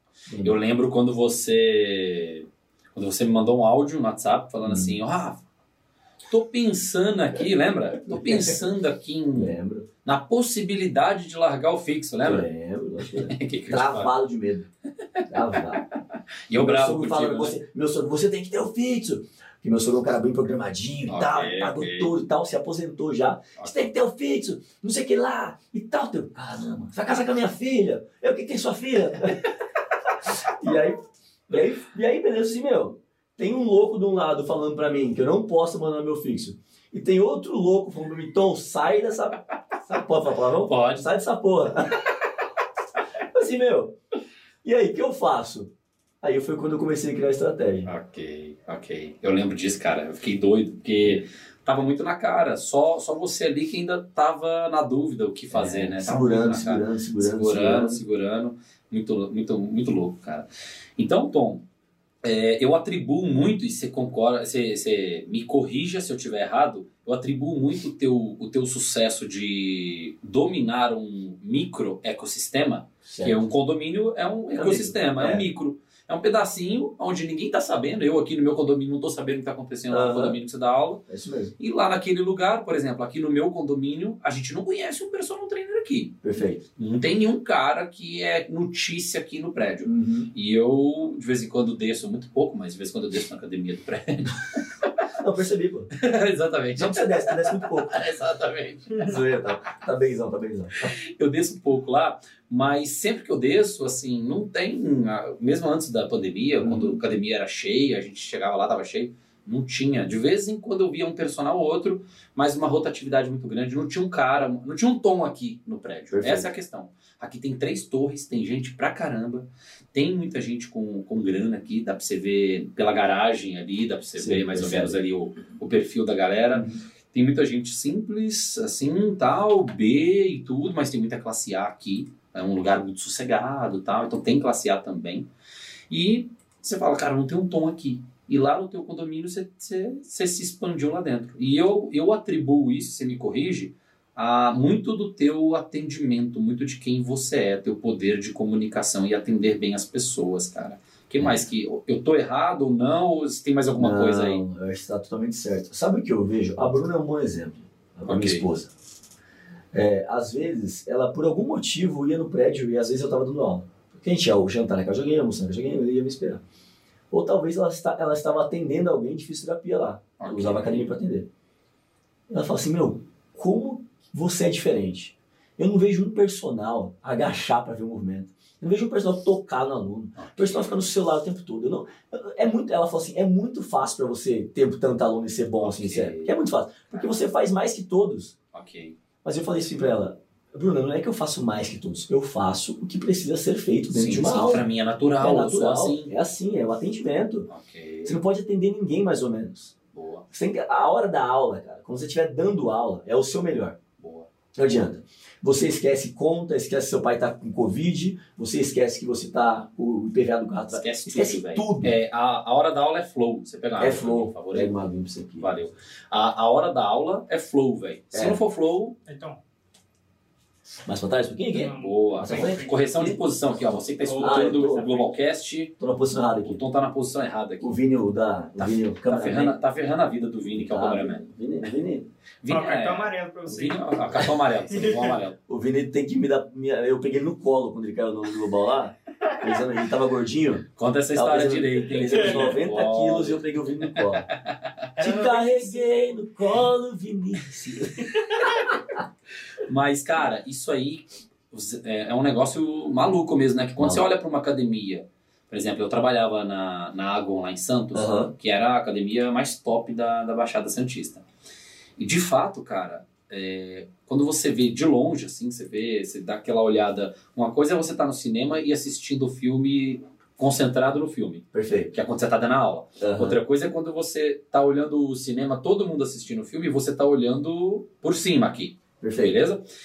Eu lembro quando você quando você me mandou um áudio no WhatsApp falando Hum. assim, ó, Rafa, tô pensando aqui, lembra? Tô pensando aqui em- Lembro. na possibilidade de largar o fixo, lembra? Lembro. acho que- é. Que que eu te falo? Travado de medo. Travado. E eu Meu bravo sogro contigo, fala, né? você, meu sogro, você tem que ter o fixo. Porque meu sogro é um cara bem programadinho Ok, e tal, pagou ok. tudo e tal, se aposentou já. Você tem que ter o fixo, não sei o que lá e tal. Teu, caramba, você vai casar com a minha filha? Eu que tenho sua filha? e, aí, e, aí, e aí, beleza, assim, meu. Tem um louco de um lado falando pra mim que eu não posso mandar meu fixo. E tem outro louco falando pra mim, Tom, sai dessa. Essa porra, fala palavrão? Pode. Sai dessa porra. assim, meu. E aí, o que eu faço? Aí foi quando eu comecei a criar estratégia. Ok, ok. Eu lembro disso, cara. Eu fiquei doido, porque tava muito na cara. Só, só você ali que ainda tava na dúvida o que fazer, né? Tava muito É, Segurando, na cara. segurando, segurando, segurando, segurando. segurando. Muito, muito, muito louco, cara. Então, Tom, é, eu atribuo muito, e você concorda, você, você me corrija se eu estiver errado, eu atribuo muito o teu, o teu sucesso de dominar um micro ecossistema, Certo. que é um condomínio é um ecossistema, é, É. um micro. É um pedacinho onde ninguém tá sabendo. Eu aqui no meu condomínio não tô sabendo o que tá acontecendo lá no Aham. condomínio que você dá aula. É isso mesmo. E lá naquele lugar, por exemplo, aqui no meu condomínio, a gente não conhece um personal trainer aqui. Perfeito. Não tem nenhum cara que é notícia aqui no prédio. Uhum. E eu, de vez em quando, desço, muito pouco, mas de vez em quando eu desço na academia do prédio. Não, percebi, pô. exatamente. Não que você desce, você desce muito pouco. exatamente. Zoeira, tá, tá benzão, tá benzão. Eu desço um pouco lá, mas sempre que eu desço, assim, não tem. ah, Mesmo antes da pandemia, Uhum. quando a academia era cheia, a gente chegava lá, tava cheio. Não tinha. De vez em quando eu via um personal ou outro, mas uma rotatividade muito grande. Não tinha um cara, não tinha um tom aqui no prédio. Perfeito. Essa é a questão. Aqui tem três torres, tem gente pra caramba. Tem muita gente com, com grana aqui, dá pra você ver pela garagem ali, dá pra você Sim, Uhum. ver mais percebe. ou menos ali o, o perfil da galera. Tem muita gente simples, assim, tal, B e tudo, mas tem muita classe A aqui. É um lugar muito sossegado tal, então tem classe A também. E você fala, cara, não tem um tom aqui. E lá no teu condomínio você, você, você se expandiu lá dentro. E eu, eu atribuo isso, você me corrige, a muito do teu atendimento, muito de quem você é, teu poder de comunicação e atender bem as pessoas, cara. que É. mais que eu tô errado ou não? Ou se tem mais alguma Não, coisa aí? Eu acho que está totalmente certo. Sabe o que eu vejo? A Bruna é um bom exemplo. A Bruna, Ok. minha esposa. É, às vezes, ela por algum motivo ia no prédio e às vezes eu estava dando aula. Porque a gente ia jantar né? na casa de alguém, almoçar na casa de alguém, ele ia me esperar. Ou talvez ela, está- ela estava atendendo alguém de fisioterapia lá. Eu Ok. usava a academia para atender. Ela fala assim, meu, como você é diferente? Eu não vejo um personal agachar para ver o movimento. Eu não vejo um personal tocar no aluno. O personal fica no celular o tempo todo. Eu não, eu- é muito, ela falou assim, é muito fácil para você ter tanto aluno e ser bom assim, Ok. sério. Porque é muito fácil. Porque você faz mais que todos. Ok. Mas eu falei assim para ela, Bruna, não é que eu faço mais que todos. Eu faço o que precisa ser feito dentro de Sim, uma sim, aula. pra mim é natural, é eu sou natural, assim. é assim, é o atendimento. Ok, Você não pode atender ninguém mais ou menos. boa, Você tem que- a hora da aula, cara, quando você estiver dando aula, é o seu melhor. boa. Não adianta. Você esquece conta, esquece que seu pai tá com Covid, você esquece que você tá com o IPVA do carro. tá- Esquece, esquece tudo, velho. tudo. É, a, a hora da aula é flow. Você pega uma é água pra mim, flow. por favor, aí. Pega uma aguinha pra você aqui. Valeu. A, a hora da aula é flow, velho. Se É. não for flow, Então, Mais pra trás um pouquinho aqui? boa. Essa foi? Correção de posição aqui, ó. Você que tá Ah, eu escutando tô- o Globalcast, Tô na posição errada o aqui. Tom tá na posição errada aqui. O Vini, o da... Tá- o Vini, o Tá cameraman. ferrando, tá ferrando a vida do Vini, que é o cameraman. Ah, Vini, Vini. Vini, Ó, cartão é, amarelo pra o você. Vini, ó, cartão amarelo, você levou um amarelo. O Vini tem que me dar... me- Eu peguei ele no colo quando ele caiu no global lá. Pensando, ele tava gordinho. Conta essa história Talvez Tá, eu- direito, hein? Ele pesava 90 Ó, quilos e um eu peguei o Vini no colo. Era Te no- carreguei no colo, Vinícius. Mas, cara, isso aí os- é é um negócio maluco mesmo, né? Que quando você Maluco. olha pra uma academia, por exemplo, eu trabalhava na, na Agon lá em Santos, Aham. que era a academia mais top da, da Baixada Santista. E de fato, cara, é, quando você vê de longe, assim, você vê, você dá aquela olhada. Uma coisa é você estar no cinema e assistindo o filme concentrado no filme, Perfeito. que é quando você tá dando aula. Aham. Outra coisa é quando você tá olhando o cinema, todo mundo assistindo o filme, e você tá olhando por cima aqui. Perfeito. Beleza?